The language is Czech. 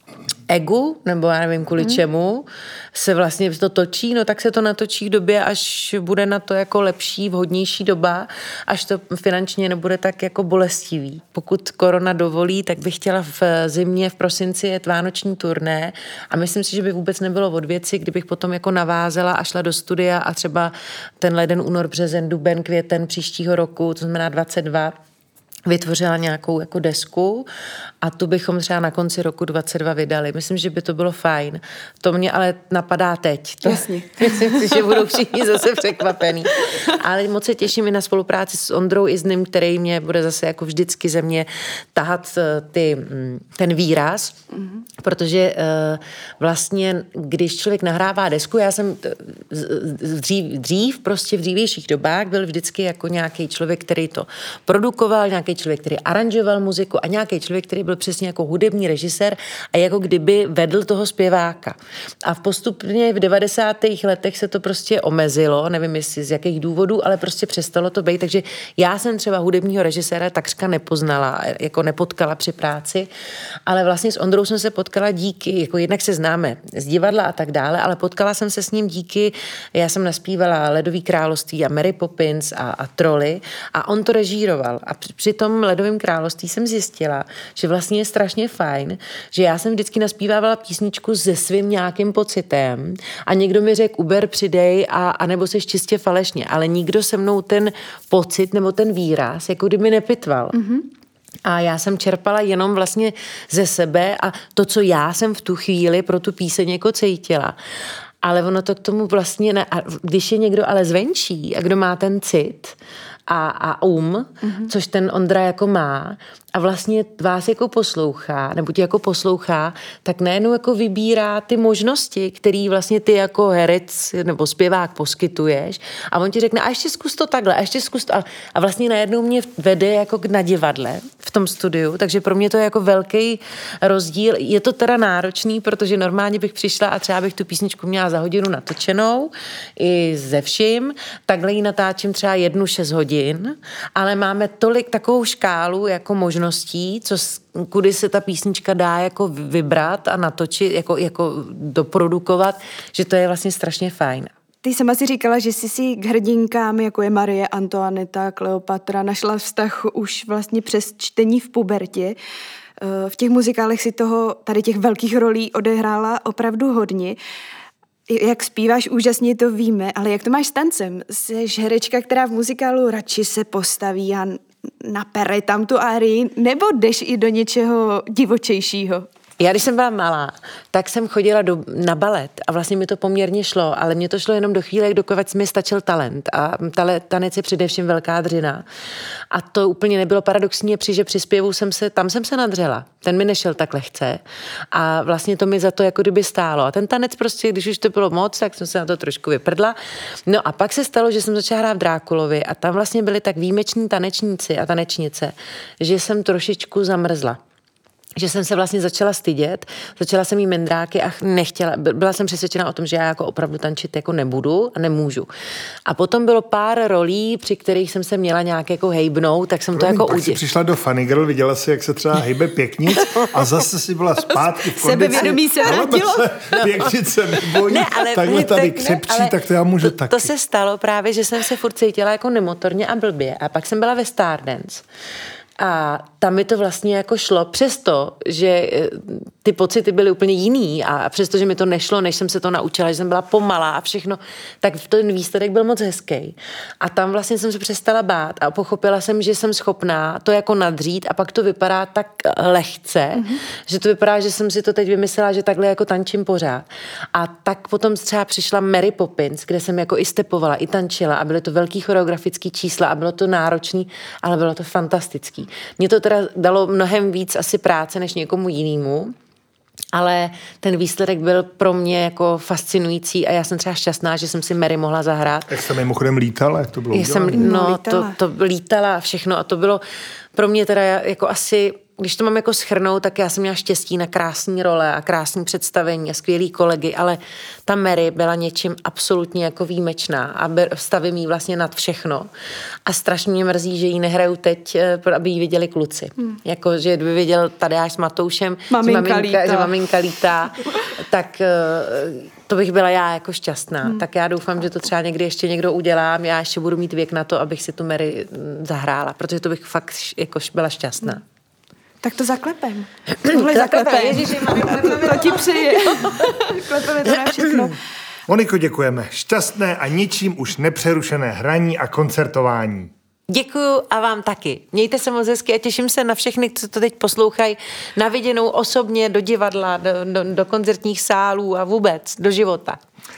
egu, nebo já nevím kvůli čemu, se vlastně to točí, no tak se to natočí v době, až bude na to jako lepší, vhodnější doba, až to finančně nebude tak jako bolestivý. Pokud korona dovolí, tak bych chtěla v zimě, v prosinci jet vánoční turné a myslím si, že by vůbec nebylo od věci, kdybych potom jako navázela a šla do studia a třeba ten leden, únor, březen, duben, květen příštího roku, to znamená 22, vytvořila nějakou jako desku a tu bychom třeba na konci roku 22 vydali. Myslím, že by to bylo fajn. To mě ale napadá teď. To, Jasně. Myslím si, že budou všichni zase překvapení. Ale moc se těším i na spolupráci s Ondrou Iznym, který mě bude zase jako vždycky ze mě tahat eh, ty, mm, ten výraz, mm-hmm. protože uh, vlastně, když člověk nahrává desku, já jsem dřív, dřív, prostě v dřívějších dobách byl vždycky jako nějaký člověk, který to produkoval, nějaký člověk, který aranžoval muziku a nějaký člověk, který byl přesně jako hudební režisér a jako kdyby vedl toho zpěváka. A v postupně v 90. letech se to prostě omezilo, nevím jestli z jakých důvodů, ale prostě přestalo to být, takže já jsem třeba hudebního režiséra takřka nepoznala, jako nepotkala při práci, ale vlastně s Ondrou jsem se potkala díky, jako jednak se známe z divadla a tak dále, ale potkala jsem se s ním díky, já jsem naspívala Ledový království a Mary Poppins a, a Troly a on to režíroval a při, při tom Ledovém království jsem zjistila, že vlastně je strašně fajn, že já jsem vždycky naspívávala písničku se svým nějakým pocitem a někdo mi řekl Uber přidej a, a nebo seš čistě falešně, ale nikdo se mnou ten pocit nebo ten výraz jako kdyby nepitval. Mm-hmm. A já jsem čerpala jenom vlastně ze sebe a to, co já jsem v tu chvíli pro tu píseň jako cítila. Ale ono to k tomu vlastně, ne, a když je někdo ale zvenčí a kdo má ten cit a, a um, mm-hmm. což ten Ondra jako má, a vlastně vás jako poslouchá, nebo tě jako poslouchá, tak najednou jako vybírá ty možnosti, které vlastně ty jako herec nebo zpěvák poskytuješ a on ti řekne, a ještě zkus to takhle, a ještě zkus to. A, a vlastně najednou mě vede jako na divadle v tom studiu, takže pro mě to je jako velký rozdíl. Je to teda náročný, protože normálně bych přišla a třeba bych tu písničku měla za hodinu natočenou i ze vším, takhle ji natáčím třeba jednu šest hodin, ale máme tolik takovou škálu jako možností, co, kudy se ta písnička dá jako vybrat a natočit, jako, jako doprodukovat, že to je vlastně strašně fajn. Ty sama si říkala, že jsi si k hrdinkám, jako je Marie Antoaneta, Kleopatra, našla vztah už vlastně přes čtení v pubertě. V těch muzikálech si toho, tady těch velkých rolí odehrála opravdu hodně. Jak zpíváš, úžasně to víme, ale jak to máš s tancem? Jsi herečka, která v muzikálu radši se postaví a napere tam tu árii, nebo jdeš i do něčeho divočejšího? Já, když jsem byla malá, tak jsem chodila do, na balet a vlastně mi to poměrně šlo, ale mě to šlo jenom do chvíle, dokud mi stačil talent. A tale, tanec je především velká dřina. A to úplně nebylo paradoxní, že při zpěvu jsem se, tam jsem se nadřela. Ten mi nešel tak lehce. A vlastně to mi za to jako kdyby stálo. A ten tanec prostě, když už to bylo moc, tak jsem se na to trošku vyprdla. No a pak se stalo, že jsem začala hrát v Drákulovi a tam vlastně byli tak výjimeční tanečníci a tanečnice, že jsem trošičku zamrzla. Že jsem se vlastně začala stydět, začala jsem jí mendráky a nechtěla, byla jsem přesvědčena o tom, že já jako opravdu tančit jako nebudu a nemůžu. A potom bylo pár rolí, při kterých jsem se měla nějak jako hejbnout, tak jsem Promiň, to jako jsi přišla do Funny Girl, viděla si, jak se třeba hejbe pěknic a zase si byla zpátky v kondici. Sebevědomí se vrátilo. Se pěknice nebojí, ne, ale, takhle tady tak, křepčí, ne, tak to já můžu to, taky. To se stalo právě, že jsem se furt cítila jako nemotorně a blbě a pak jsem byla ve Stardance. A tam mi to vlastně jako šlo, přesto, že eh, ty pocity byly úplně jiný a přesto, že mi to nešlo, než jsem se to naučila, že jsem byla pomalá a všechno, tak ten výsledek byl moc hezký. A tam vlastně jsem se přestala bát a pochopila jsem, že jsem schopná to jako nadřít a pak to vypadá tak lehce, mm-hmm. že to vypadá, že jsem si to teď vymyslela, že takhle jako tančím pořád. A tak potom třeba přišla Mary Poppins, kde jsem jako i stepovala, i tančila a byly to velký choreografický čísla a bylo to náročný, ale bylo to fantastický. Mě to teda dalo mnohem víc asi práce než někomu jinému, ale ten výsledek byl pro mě jako fascinující a já jsem třeba šťastná, že jsem si Mary mohla zahrát. Jak jste mimochodem lítala, jak to bylo já jsem, No, to, to lítala a všechno a to bylo pro mě teda jako asi když to mám jako schrnout, tak já jsem měla štěstí na krásné role a krásné představení a skvělý kolegy, ale ta Mary byla něčím absolutně jako výjimečná a stavím jí vlastně nad všechno. A strašně mě mrzí, že ji nehraju teď, eh, aby ji viděli kluci. Hmm. Jako, že kdyby viděl Tadeáš s Matoušem, maminka že, maminka, lítá. že maminka lítá, tak eh, to bych byla já jako šťastná. Hmm. Tak já doufám, že to třeba někdy ještě někdo udělá. Já ještě budu mít věk na to, abych si tu Mary mm, zahrála, protože to bych fakt jako byla šťastná. Hmm. Tak to zaklepem. Tohle zaklepem. Ježiši, to ti přeji. Klepeme to na všechno. Moniko, děkujeme. Šťastné a ničím už nepřerušené hraní a koncertování. Děkuju a vám taky. Mějte se moc hezky a těším se na všechny, co to teď poslouchají, na viděnou osobně do divadla, do, do, do koncertních sálů a vůbec do života.